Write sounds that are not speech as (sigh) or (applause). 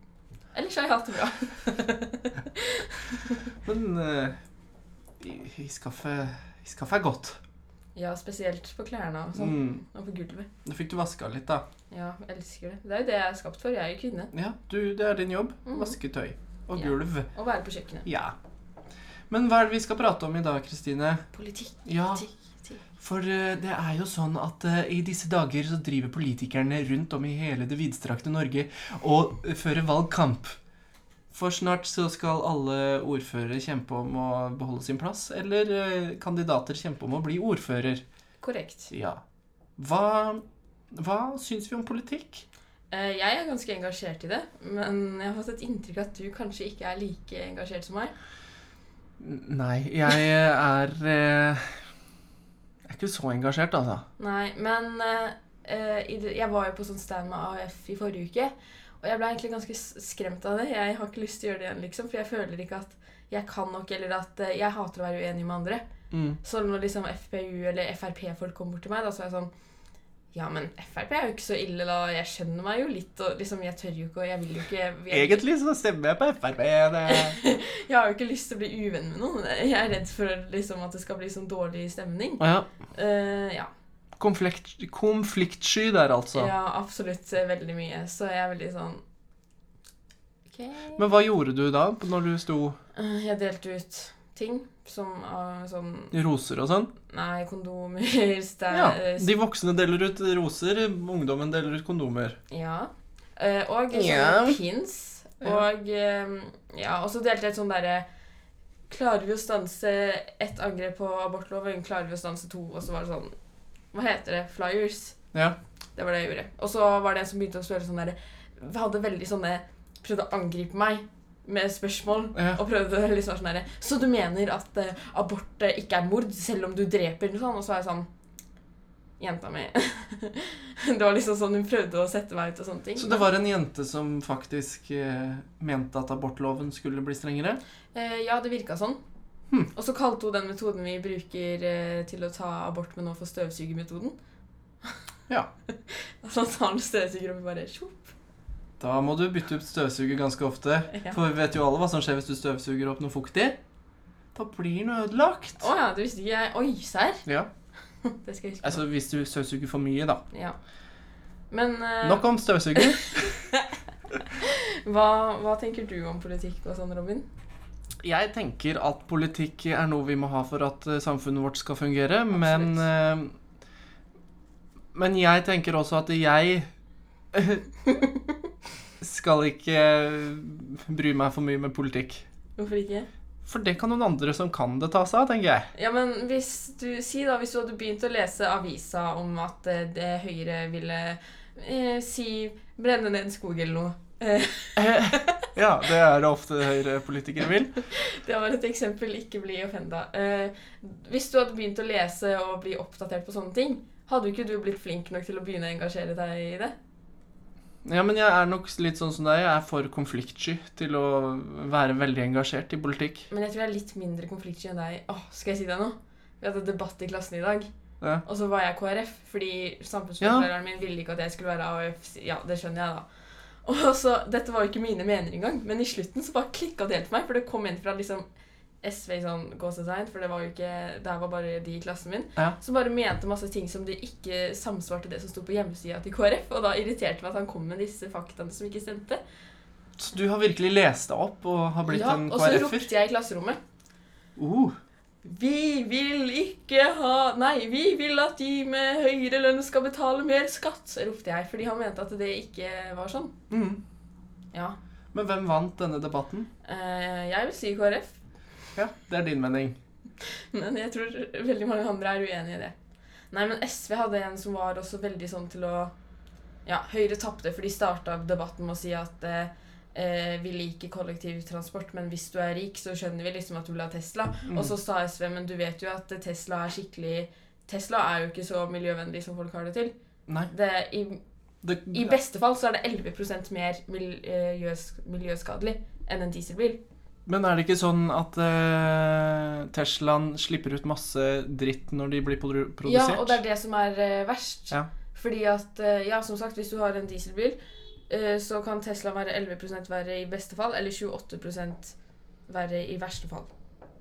Ellers har jeg hatt det bra. Men eh, i- iskaffe Iskaffe er godt. Ja, spesielt på klærne og sånn. Mm. Og på gulvet. Da fikk du vaska litt, da. Ja, jeg elsker det. Det er jo det jeg er skapt for. Jeg er jo kvinne. Ja, du, Det er din jobb. Mhm. Vaske tøy. og Ja. gulv. Å være på kjøkkenet. Ja. Men hva er det vi skal prate om i dag, Kristine? Politikk. Ja, Tikk, tikk. for eh, det er jo sånn at eh, i disse dager så driver politikerne rundt om i hele det vidstrakte Norge og eh, fører valgkamp. For snart så skal alle ordførere kjempe om å beholde sin plass, eller eh, kandidater kjempe om å bli ordfører. Korrekt. Ja. Hva, hva syns vi om politikk? Eh, Jeg er ganske engasjert i det, men jeg har fått et inntrykk av at du kanskje ikke er like engasjert som meg. N- Nei, jeg eh, er eh, Jeg er ikke så engasjert, altså. Nei, men eh, eh, i det- jeg var jo på sånn stand med AUF i forrige uke, og jeg ble egentlig ganske s- skremt av det. Jeg har ikke lyst til å gjøre det igjen, liksom, for jeg føler ikke at jeg kan nok, eller at eh, jeg hater å være uenig med andre. Mm. Så når liksom FPU eller Frp-folk kom bort til meg, da så er jeg sånn ja, men Frp er jo ikke så ille, da. Jeg skjønner meg jo litt. Og liksom, jeg tør jo ikke, og jeg vil jo ikke jeg, Egentlig så stemmer jeg på Frp. Det... Jeg har jo ikke lyst til å bli uvenn med noen. Jeg er redd for liksom, at det skal bli sånn dårlig stemning. Ja, Eh, ja. konflikt, konfliktsky der, altså. ja, absolutt eh, veldig mye. Så jeg er veldig sånn Ok. Men hva gjorde du da, når du sto Eh, jeg delte ut ting som ah, sånn i roser og sånn? Nei, kondomer, stæ... Ja, eh, De voksne deler ut roser, ungdommen deler ut kondomer. Ja. Eh, og sånne Ja. pins. Ja. Og eh, ja, og så delte jeg et sånn derre Klarer vi å stanse ett angrep på abortloven? Klarer vi å stanse to? Og så var det sånn Hva heter det? Flyers? Ja. Det var det jeg gjorde. Og så var det en som begynte å spørre sånn derre Hadde veldig sånne Prøvde å angripe meg med spørsmål. Ja. Og prøvde liksom sånn derre Så du mener at eh, abort eh, ikke er mord, selv om du dreper? Sånn, og så var jeg sånn Jenta mi. (laughs) det var liksom sånn hun prøvde å sette meg ut og sånne ting. Så det var en jente som faktisk eh, mente at abortloven skulle bli strengere? Eh, ja, det virka sånn. Hmm. Og så kalte hun den metoden vi bruker eh, til å ta abort med nå, for støvsugermetoden. (laughs) Ja. Så tar han støvsuger og bare tjopp. Da må du bytte ut støvsuger ganske ofte. Ja. For vi vet jo alle hva som skjer hvis du støvsuger opp noe fuktig. Da blir den ødelagt. Å ja, det visste ikke jeg. Oi, serr? Ja, Det skal jeg huske. altså hvis du støvsuger for mye, da. Ja. Men eh, Nok om støvsuger. hva, hva tenker du om politikk og sånn, Robin? Jeg tenker at politikk er noe vi må ha for at eh, samfunnet vårt skal fungere, men eh, Men jeg tenker også at jeg (laughs) skal ikke eh, bry meg for mye med politikk. Hvorfor ikke? For det kan noen andre som kan det, ta seg av, tenker jeg. Ja, men hvis du, si da, hvis du hadde begynt å lese avisa om at eh, det Høyre ville eh, si brenne ned en skog eller noe. Ja, det er det ofte høyrepolitikere vil. Det var et eksempel. Ikke bli offenda. Eh, hvis du hadde begynt å lese og bli oppdatert på sånne ting, hadde ikke du blitt flink nok til å begynne å engasjere deg i det? Ja, men jeg er nok litt sånn som deg. Jeg er for konfliktsky til å være veldig engasjert i politikk. Men jeg tror jeg er litt mindre konfliktsky enn deg. Åh, skal jeg si deg noe? Vi hadde debatt i klassen i dag, Ja. og så var jeg KrF. Fordi samfunnsforskjelleren min ville ikke at jeg skulle være AUF. Ja, det skjønner jeg, da. Og så, Dette var jo ikke mine meninger engang, men i slutten så bare klikka det helt for meg. For det kom en fra liksom SV i sånn gåsetegn, for det var jo ikke, det her var bare de i klassen min. Ja. Som bare mente masse ting som det ikke samsvarte det som sto på hjemmesida til KrF. Og da irriterte det meg at han kom med disse faktaene som ikke stemte. Så du har virkelig lest deg opp og har blitt Ja, en og så KrF-er? ropte jeg i klasserommet. Uh. Vi vil ikke ha Nei, vi vil at de med høyere lønn skal betale mer skatt, ropte jeg, fordi han mente at det ikke var sånn. Mm. Ja. Men hvem vant denne debatten? Eh, jeg vil si KrF, Ja, Det er din mening. men jeg tror veldig mange andre er uenig i det. Nei, men SV hadde en som var også veldig sånn til å Ja, Høyre tapte, for de starta debatten med å si at eh, eh, vi liker kollektivtransport, men hvis du er rik, så skjønner vi liksom at du vil ha Tesla. Og så sa SV, men du vet jo at Tesla er skikkelig Tesla er jo ikke så miljøvennlig som folk har det til. Nei. det, i, Det, I beste fall så er det 11 mer miljøs, miljøskadelig enn en dieselbil. men er det ikke sånn at eh, Teslaen slipper ut masse dritt når de blir produ Ja, produsert? og det er det som er eh, verst. Ja. Fordi at, eh, ja, som sagt, hvis du har en dieselbil, eh, så kan Tesla være 11 verre i beste fall, eller 28 verre i verste fall.